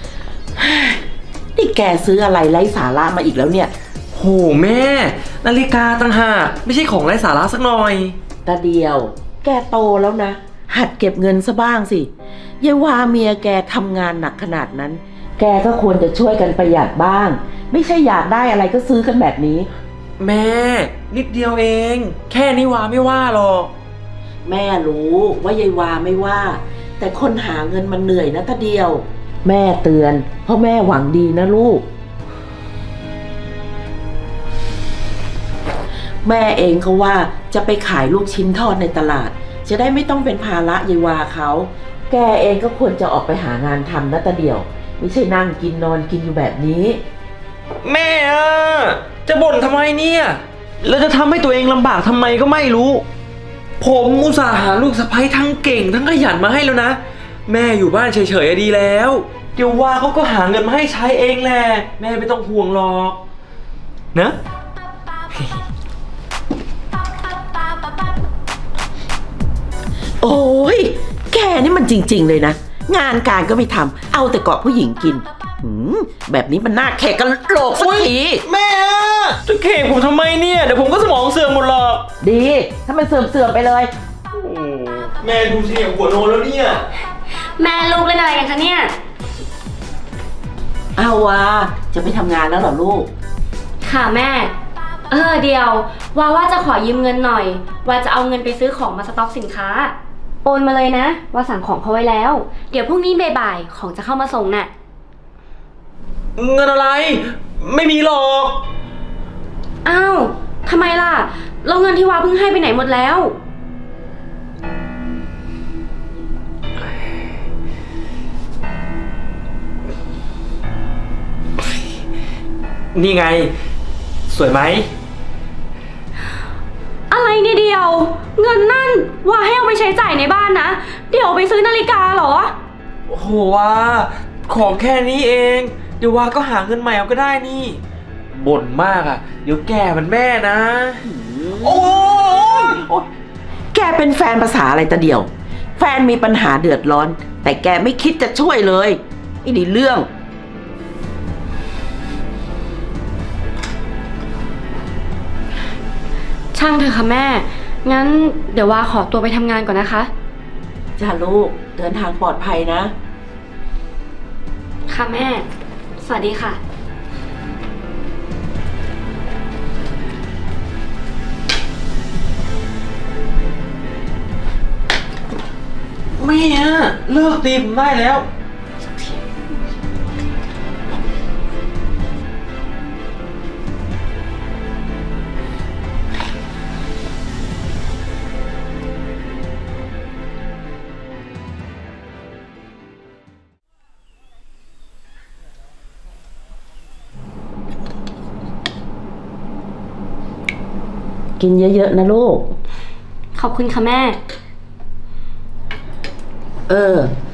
นี่แกซื้ออะไรไร้สาระมาอีกแล้วเนี่ย โหแม่ นาฬิกาต่างหากไม่ใช่ของไร้สาระสักหน่อย ตาเดียว แกโตแล้วนะ หัดเก็บเงินซะบ้างสิยายวาเมียแกทำงานหนักขนาดนั้น แกก็ควรจะช่วยกันประหยัดบ้าง ไม่ใช่อยากได้อะไรก็ซื้อกันแบบนี้ แม่ นิดเดียวเอง แค่นี้วาไม่ว่าหรอก แม่รู้ว่ายายวาไม่ว่า แต่คนหาเงินมันเหนื่อยนะตาเดียว แม่เตือน เพราะแม่หวังดีนะลูก แม่เองก็ว่าจะไปขายลูกชิ้นทอดในตลาด จะได้ไม่ต้องเป็นภาระยายวาเขา แกเองก็ควรจะออกไปหางานทำนะตาเดียว ไม่ใช่นั่งกินนอนกินอยู่แบบนี้ แม่อะจะบ่นทำไมเนี่ย แล้วจะทำให้ตัวเองลำบากทำไมก็ไม่รู้ ผมอุตส่าห์หาลูกสะใภ้ทั้งเก่งทั้งขยันมาให้แล้วนะ แม่อยู่บ้านเฉยๆอะดีแล้ว เดี๋ยวว่าเขาก็หาเงินมาให้ใช้เองแหละแม่ไม่ต้องห่วงหรอกนะ โอ้ย แกนี่มันจริง ๆ เลยนะ งานการก็ไม่ทำ เอาแต่เกาะผู้หญิงกิน หืมแบบนี้มันน่าแขกกันโหลกสักทีแม่อะจะเข่งผมทำไมเนี่ย เดี๋ยวผมก็สมองเสื่อมหมดหรอก ดี ถ้ามันเสื่อมๆไปเลย แม่ดูสิหัวโนแล้วเนี่ย แม่ลูกเล่นอะไรกันคะเนี่ย เอาวะจะไปทำงานแล้วเหรอลูก ค่ะแม่ เออเดียว ว่าว่าจะขอยืมเงินหน่อย ว่าจะเอาเงินไปซื้อของมาสต็อกสินค้า โอนมาเลยนะ ว่าสั่งของเขาไว้แล้ว เดี๋ยวพรุ่งนี้บ่ายๆของจะเข้ามาส่งน่ะ เงินอะไร ไม่มีหรอก อ้าวทำไมล่ะเราเงินที่ว่าเพิ่งให้ไปไหนหมดแล้ว นี่ไง สวยไหม อะไรเนี่ยเดียว เงินนั่นว่าให้เอาไปใช้จ่ายในบ้านนะ เดี๋ยวเอาไปซื้อนาฬิกาเหรอ โอ้โหว่า ของแค่นี้เอง เดี๋ยวว่าก็หาเงินใหม่เอาก็ได้นี่บ่นมากอะ เดี๋ยวแก่มันแม่นะ โอ้ยโอ๊ยแกเป็นแฟนภาษาอะไรตาเดียว แฟนมีปัญหาเดือดร้อน แต่แกไม่คิดจะช่วยเลยไม่ได้เรื่อง ช่างเถอะค่ะแม่ งั้นเดี๋ยวว่าขอตัวไปทำงานก่อนนะคะ จ้าลูกเดินทางปลอดภัยนะ ค่ะแม่ส วัสดีค่ะ แม่เลิกตีผมได้แล้ว กินเยอะ ๆ นะลูก ขอบคุณค่ะแม่ เออ